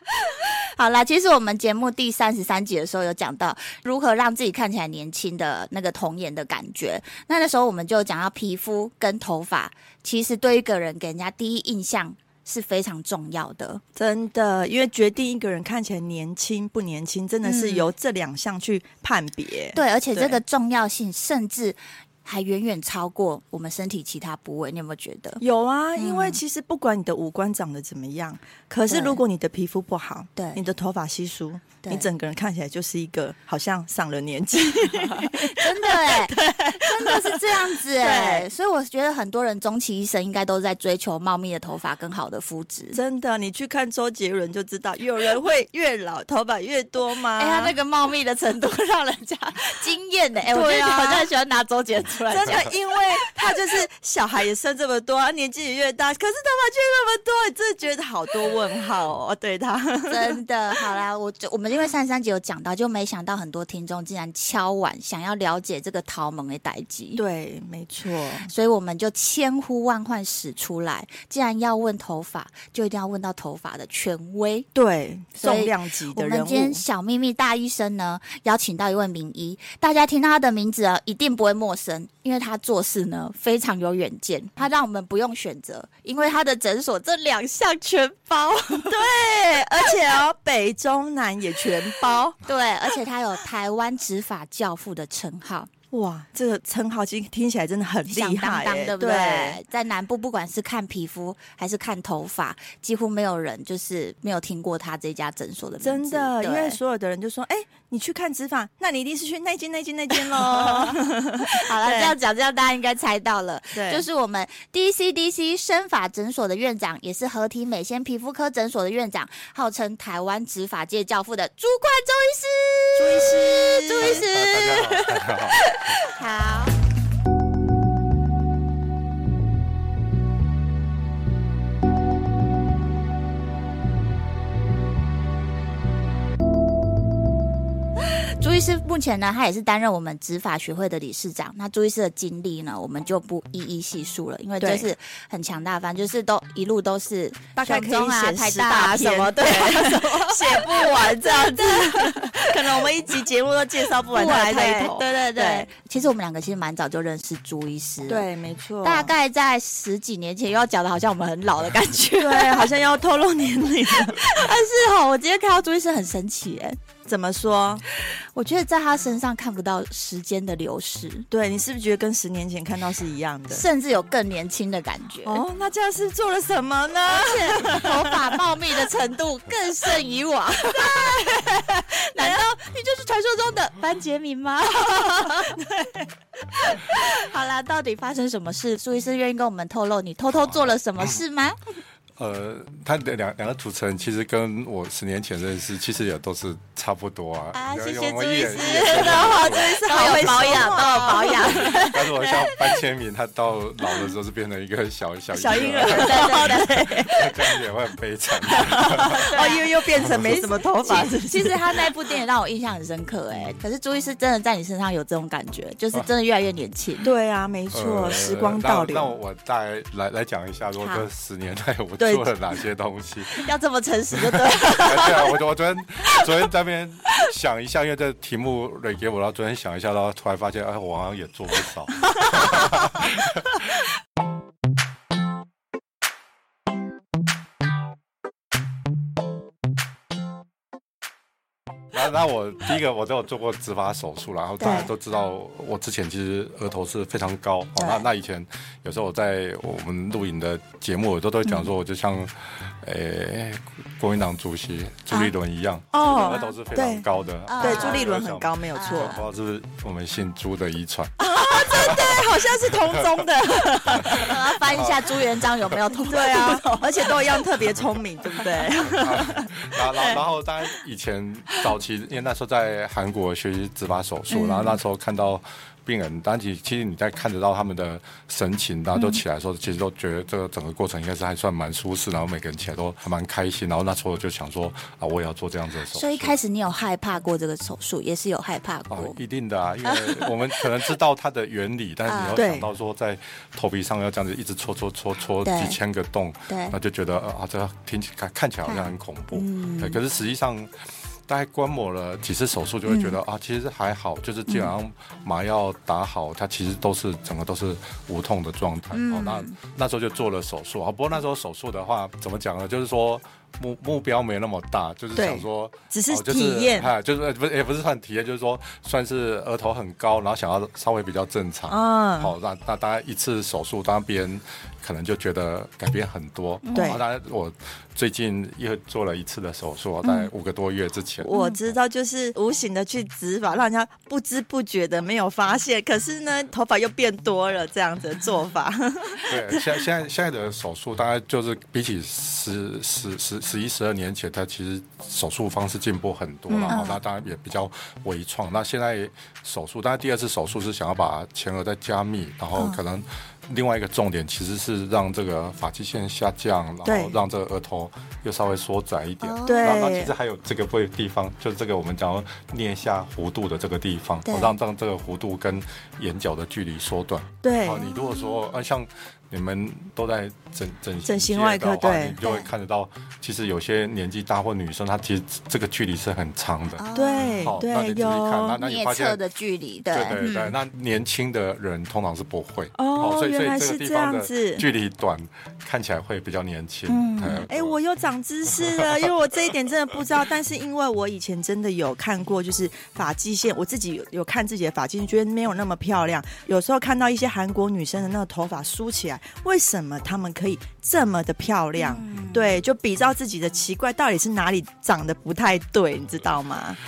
好啦，其实我们节目第三十三集的时候有讲到如何让自己看起来年轻的那个童颜的感觉。那那时候我们就讲到皮肤跟头发，其实对一个人给人家第一印象是非常重要的。真的，因为决定一个人看起来年轻不年轻，真的是嗯由这两项去判别。对，而且对这个重要性甚至还远远超过我们身体其他部位。你有没有觉 得？有啊，因为其实不管你的五官长得怎么样，可是嗯对如果你的皮肤不好，对你的头发稀疏，对你整个人看起来就是一个好像上了年纪。 真的哎、真的是这样子哎、对所以我觉得很多人终其一生应该都在追求茂密的头发跟好的肤质。真的，你去看周杰伦就知道，有人会越老头发越多吗？哎、他那个茂密的程度让人家惊艳的。哎、我觉对得啊好像喜欢拿周杰出来讲真。的，因为他就是小孩也生这么多，他年纪也越大，可是头发却那么多，你真的觉得好多问号 哦。对他，真的，好啦，我就我们因为三十三集有讲到，就没想到很多听众竟然敲碗想要了解这个桃萌的代际。对，没错，所以我们就千呼万唤始出来，既然要问头发，就一定要问到头发的权威。对，所以重量级我的人们今天物。小秘密大医生呢，邀请到一位名医，大家听到他的名字啊，一定不会陌生，因为他做事呢非常有远见，他让我们不用选择，因为他的诊所这两项全包。 对，而且哦，北中南也全包。对，而且他有台湾植发教父的称号，哇，这个称号其实听起来真的很响厉当害、当，欸，对不对？在南部，不管是看皮肤还是看头发，几乎没有人就是没有听过他这家诊所的名字。真的，因对为所有的人就说：“哎、你去看植发，那你一定是去那间、那间、那 间喽。好了，对这样讲，这样大家应该猜到了”。对，就是我们 DCDC 生发诊所的院长，也是合体美鲜皮肤科诊所的院长，号称台湾植发界教父的朱冠周医师。朱医师，朱医师 大家好，大家好。好。医师目前呢，他也是担任我们执法学会的理事长。那朱医师的经历呢，我们就不一一细数了，因为对这是很强大，反正就是都一路都是大概可选以中啊、写台十大啊大什篇么，对， 写不完这样子， 可能我们一集节目都介绍不完不他来的对开头。对对对对。其实我们两个其实蛮早就认识朱医师了，对，没错，大概在十几年前，又要讲的好像我们很老的感觉。 对，啊好像要透露年龄，但是哦，我今天看到朱医师很神奇哎， 怎么说？我觉得在他身上看不到时间的流逝，对你是不是觉得跟十年前看到是一样的？甚至有更年轻的感觉。哦，那这样是做了什么呢？而且头发茂密的程度更胜以 往。难道你就是传说中的班杰明吗？ 好啦，到底发生什么事？苏医师愿意跟我们透露你偷偷做了什么事吗？呃，他的两两个主持人其实跟我十年前认识，其实也都是差不多啊。啊因谢为谢我们朱医也师也是差不多 是好会哦保养都有保 养， 但是我像班千明，他到老的时候是变成一个小小小婴婴儿，，对对对， 这样也会很悲惨。哦，又又变成没什么头发，是不是其实他那部电影让我印象很深刻、哎，可是朱医师真的在你身上有这种感觉，就是真的越来越年轻。 对啊，没错，呃时光倒那那流。我大概来来讲一下，如果好这十年来我对做了哪些东西。要这么诚实就对了。对啊，我我昨天昨天在那边想一下，因为这题目蕊给我，然后昨天想一下，然后突然发现，哎，我好像也做不少。 那那我第一个我都有做过植发手术，然后大家对都知道，我之前其实额头是非常高。哦，那对那以前有时候我在我们录影的节目，我都都会讲说，我就像，诶、国民党主席朱立伦一样，啊哦额头是非常高的。啊对，然后朱立伦很高，我没有就错想。。我不知道是不是我们姓朱的遗 传，对，好像是同 宗的。我要翻一下朱元璋有没有偷偷对啊，而且都一样特别聪明，对不对？然后然后然后当然以前早期，因为那时候在韩国学习植发手嗯术，然后那时候看到病人，当然其其实你在看得到他们的神情，然后都起来的时候，其实都觉得这个整个过程应该是还算蛮舒适，然后每个人起来都还蛮开心，然后那时候我就想说啊，我也要做这样子的手术。 所以一开始你有害怕过这个手术，也是有害怕过。哦，一定 的啊，因为我们可能知道它的原理，但是你要啊对想到说在头皮上要这样子一直戳戳戳戳对几千个洞，对那就觉得呃啊，这听起看看起来好像很恐怖，嗯对，可是实际上。大概观摩了几次手术，就会觉嗯得、啊，其实还好，就是基本上麻药打好，它其实都是整个都是无痛的状态。嗯哦，那那时候就做了手术啊。不过那时候手术的话，怎么讲呢？就是说目目标没那么大，就是对想说只是哦就是体验哎，就是呃不是也不是算体验，就是说算是额头很高，然后想要稍微比较正常。嗯好，那那大家一次手术，当然别人可能就觉得改变很多。对好当然我最近又做了一次的手术，在五个多月之前。我知道，就是无形的去植发，让人家不知不觉的没有发现。可是呢，头发又变多了，这样子的做法。对，现在现在现在的手术，大概就是比起十十十十一十二年前，它其实手术方式进步很多了。然后那当然也比较微创。那现在手术，当然第二次手术是想要把前额再加密，然后可能另外一个重点其实是让这个发际线下降，然对后让这个额头又稍微缩窄一点。哦然后其对实，还有这个部位地方，就是这个我们讲要捏下弧度的这个地方，对让让这个弧度跟眼角的距离缩短。对好，，你如果说呃，像你们都在整整整形界外科的话对你就会对看得到，其实有些年纪大或女生，她其实这个距离是很长哦哦的。 对哦好，那你仔对细看，啊那有。那你内发侧现。的距离，对对对嗯对，那年轻的人通常是不会嗯哦好所以所原来以这是个地这方样的子距离短，看起来会比较年轻。嗯哎、我又长知识了，因为我这一点真的不知道，但是因为我以前真的有看过，就是发际线，我自己有有看自己的发际线，觉得没有那么漂亮。有时候看到一些韩国女生的那个头发梳起来，为什么她们可以这么的漂亮？对，就比照自己的奇怪，到底是哪里长得不太对，你知道吗？